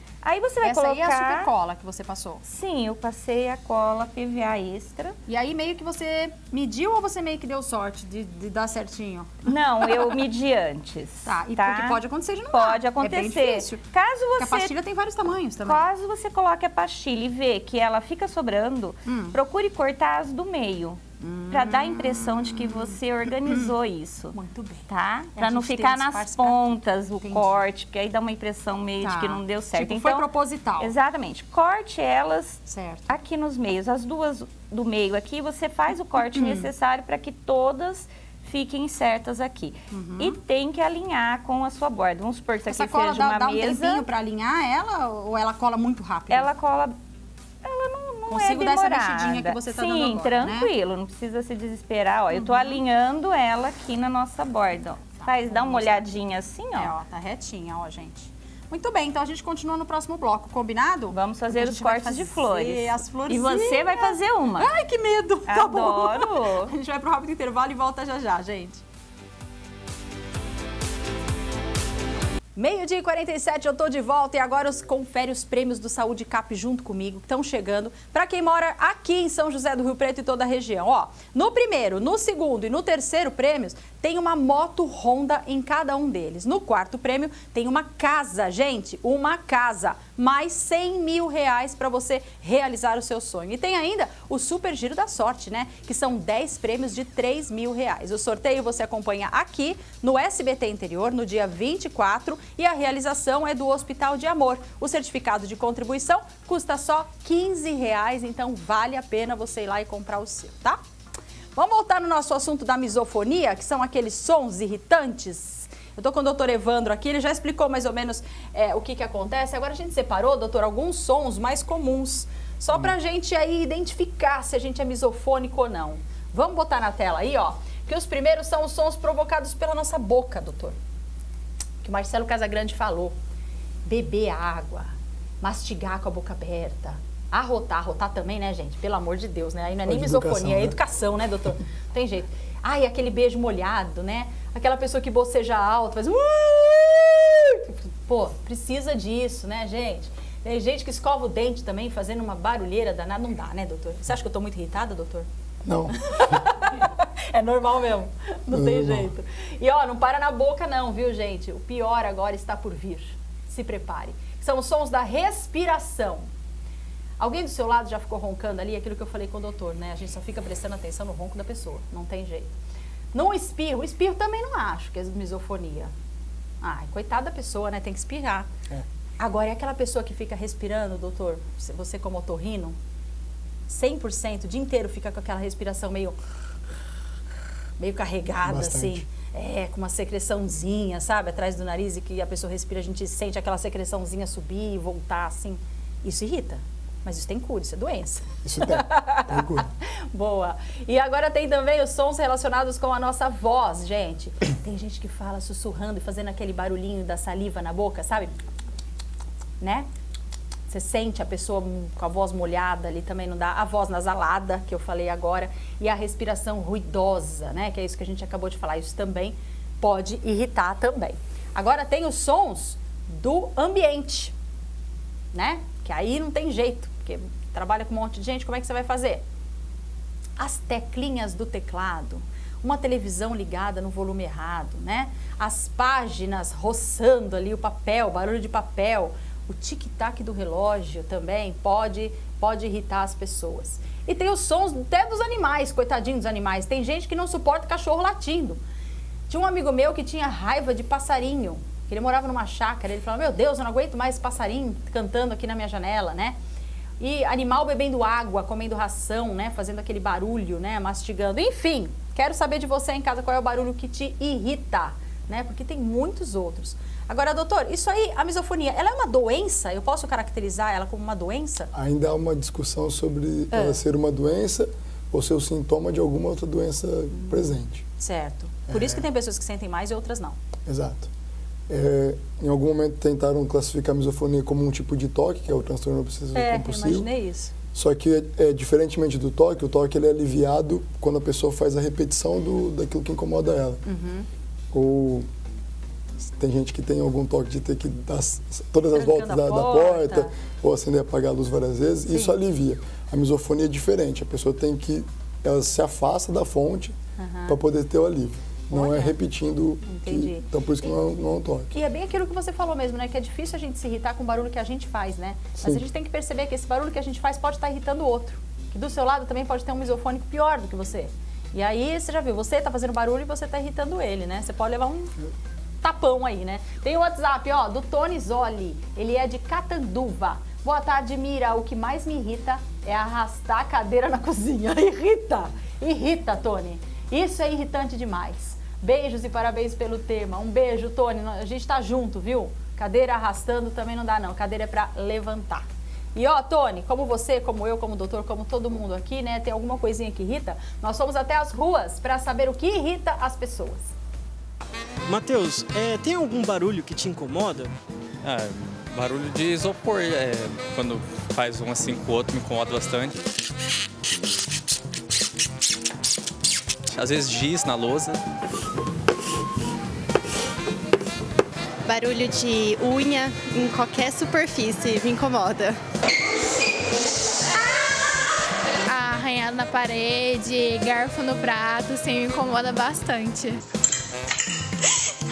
Aí você vai Essa colocar aí é a super cola que você passou. Sim, eu passei a cola PVA extra. E aí meio que você mediu ou você meio que deu sorte de, de dar certinho? Não, eu medi antes. Tá, e porque pode acontecer de não Pode dar. acontecer. É bem difícil. Caso Porque a você pastilha tem vários tamanhos também. Caso você coloque a pastilha e vê que ela fica sobrando, Hum. procure cortar as do meio. Pra dar a impressão de que você organizou isso. Muito bem. Tá? É, Pra a não ficar nas pontas o Entendi. corte, porque aí dá uma impressão meio Tá. de que não deu certo. Tipo, então, foi proposital. Exatamente. Corte elas Certo. aqui nos meios. As duas do meio aqui, você faz o corte necessário para que todas fiquem certas aqui. E tem que alinhar com a sua borda. Vamos supor que isso Essa aqui cola seja dá, uma dá um mesa. tempinho pra alinhar ela ou ela cola muito rápido? ela cola. Consigo é dar essa mexidinha que você tá Sim, dando agora, né? tranquilo, não precisa se desesperar. Ó, eu tô alinhando ela aqui na nossa borda. Ó. Faz, dá uma olhadinha assim, ó. É, ó, tá retinha, ó, gente. Muito bem, então a gente continua no próximo bloco, combinado? Vamos fazer os cortes de fazer flores. as E florzinhas. você vai fazer uma. Ai, que medo! Tá bom. Adoro. A gente vai pro rápido intervalo e volta já já, gente. Meio-dia e 47, eu tô de volta e agora os, confere os prêmios do Saúde Cap junto comigo, que estão chegando para quem mora aqui em São José do Rio Preto e toda a região. Ó, no primeiro, no segundo e no terceiro prêmios, tem uma moto Honda em cada um deles. No quarto prêmio, tem uma casa, gente, uma casa. Mais 100 mil reais para você realizar o seu sonho. E tem ainda o Super Giro da Sorte, né? Que são 10 prêmios de 3 mil reais. O sorteio você acompanha aqui no SBT Interior no dia 24 e a realização é do Hospital de Amor. O certificado de contribuição custa só 15 reais, então vale a pena você ir lá e comprar o seu, tá? Vamos voltar no nosso assunto da misofonia, que são aqueles sons irritantes. Eu tô com o doutor Evandro aqui, ele já explicou mais ou menos é, o que, que acontece. Agora a gente separou, doutor, alguns sons mais comuns, só pra hum. gente aí identificar se a gente é misofônico ou não. Vamos botar na tela aí, ó. Que os primeiros são os sons provocados pela nossa boca, doutor. Que o Marcelo Casagrande falou. Beber água, mastigar com a boca aberta, arrotar, arrotar também, né, gente? Pelo amor de Deus, né? Aí não é nem misofonia, é né? educação, né, doutor? Não tem jeito. Ai, aquele beijo molhado, né? Aquela pessoa que boceja alto, faz. Pô, precisa disso, né, gente? Tem gente que escova o dente também, fazendo uma barulheira danada. Não dá, né, doutor? Você acha que eu tô muito irritada, doutor? Não. é normal mesmo. Não, não tem jeito. E ó, não para na boca, não, viu, gente? O pior agora está por vir. Se prepare. São os sons da respiração. Alguém do seu lado já ficou roncando ali? Aquilo que eu falei com o doutor, né? A gente só fica prestando atenção no ronco da pessoa. Não tem jeito. No espirro, o espirro também não acho que é misofonia. Ai, coitada da pessoa, né? Tem que espirrar. É. Agora, é aquela pessoa que fica respirando, doutor, você como otorrino, 100% o dia inteiro fica com aquela respiração meio meio carregada Bastante. assim, é, com uma secreçãozinha, sabe, atrás do nariz e que a pessoa respira, a gente sente aquela secreçãozinha subir e voltar assim. Isso irrita. Mas isso tem cura, isso é doença. Isso tem, tem cura. Boa. E agora tem também os sons relacionados com a nossa voz, gente. Tem gente que fala sussurrando e fazendo aquele barulhinho da saliva na boca, sabe? Né? Você sente a pessoa com a voz molhada ali, também não dá. A voz nasalada, que eu falei agora, e a respiração ruidosa, né? Que é isso que a gente acabou de falar. Isso também pode irritar também. Agora tem os sons do ambiente, né? Que aí não tem jeito, porque trabalha com um monte de gente, como é que você vai fazer? As teclinhas do teclado, uma televisão ligada no volume errado, né? As páginas roçando ali o papel, barulho de papel, o tic-tac do relógio também pode, pode irritar as pessoas. E tem os sons até dos animais, coitadinhos dos animais. Tem gente que não suporta cachorro latindo. Tinha um amigo meu que tinha raiva de passarinho, ele morava numa chácara. Ele falava: Meu Deus, eu não aguento mais passarinho cantando aqui na minha janela, né? E animal bebendo água, comendo ração, né? Fazendo aquele barulho, né? Mastigando. Enfim, quero saber de você em casa qual é o barulho que te irrita, né? Porque tem muitos outros. Agora, doutor, isso aí, a misofonia, ela é uma doença? Eu posso caracterizar ela como uma doença? Ainda há uma discussão sobre é. ela ser uma doença ou ser o sintoma de alguma outra doença hum. presente. Certo. Por é. isso que tem pessoas que sentem mais e outras não. Exato. É, em algum momento tentaram classificar a misofonia como um tipo de toque, que é o transtorno obsessivo é, compulsivo. É, imaginei isso. Só que, é, diferentemente do toque, o toque ele é aliviado quando a pessoa faz a repetição do, daquilo que incomoda ela. Uhum. Ou tem gente que tem algum toque de ter que dar todas as voltas da, da, porta, ou acender e apagar a luz várias vezes, Sim. isso alivia. A misofonia é diferente, a pessoa tem que, ela se afasta da fonte uhum. para poder ter o alívio. Não é Olha. é repetindo. Entendi. Que, então, por isso que não, é, não é toque. E é bem aquilo que você falou mesmo, né? Que é difícil a gente se irritar com o barulho que a gente faz, né? Sim. Mas a gente tem que perceber que esse barulho que a gente faz pode estar irritando o outro. Que do seu lado também pode ter um misofônico pior do que você. E aí, você já viu, você está fazendo barulho e você está irritando ele, né? Você pode levar um tapão aí, né? Tem o WhatsApp, ó, do Tony Zoli. Ele é de Catanduva. Boa tarde, Mira. O que mais me irrita é arrastar a cadeira na cozinha. Irrita! Irrita, Tony. Isso é irritante demais. Beijos e parabéns pelo tema. Um beijo, Tony. A gente tá junto, viu? Cadeira arrastando também não dá, não. Cadeira é pra levantar. E ó, Tony, como você, como eu, como doutor, como todo mundo aqui, né, tem alguma coisinha que irrita, nós fomos até as ruas para saber o que irrita as pessoas. Matheus, é, tem algum barulho que te incomoda? Ah, barulho de isopor, é, quando faz um assim com o outro me incomoda bastante. Às vezes giz na lousa. Barulho de unha em qualquer superfície me incomoda. Arranhado na parede, garfo no prato, sim, me incomoda bastante.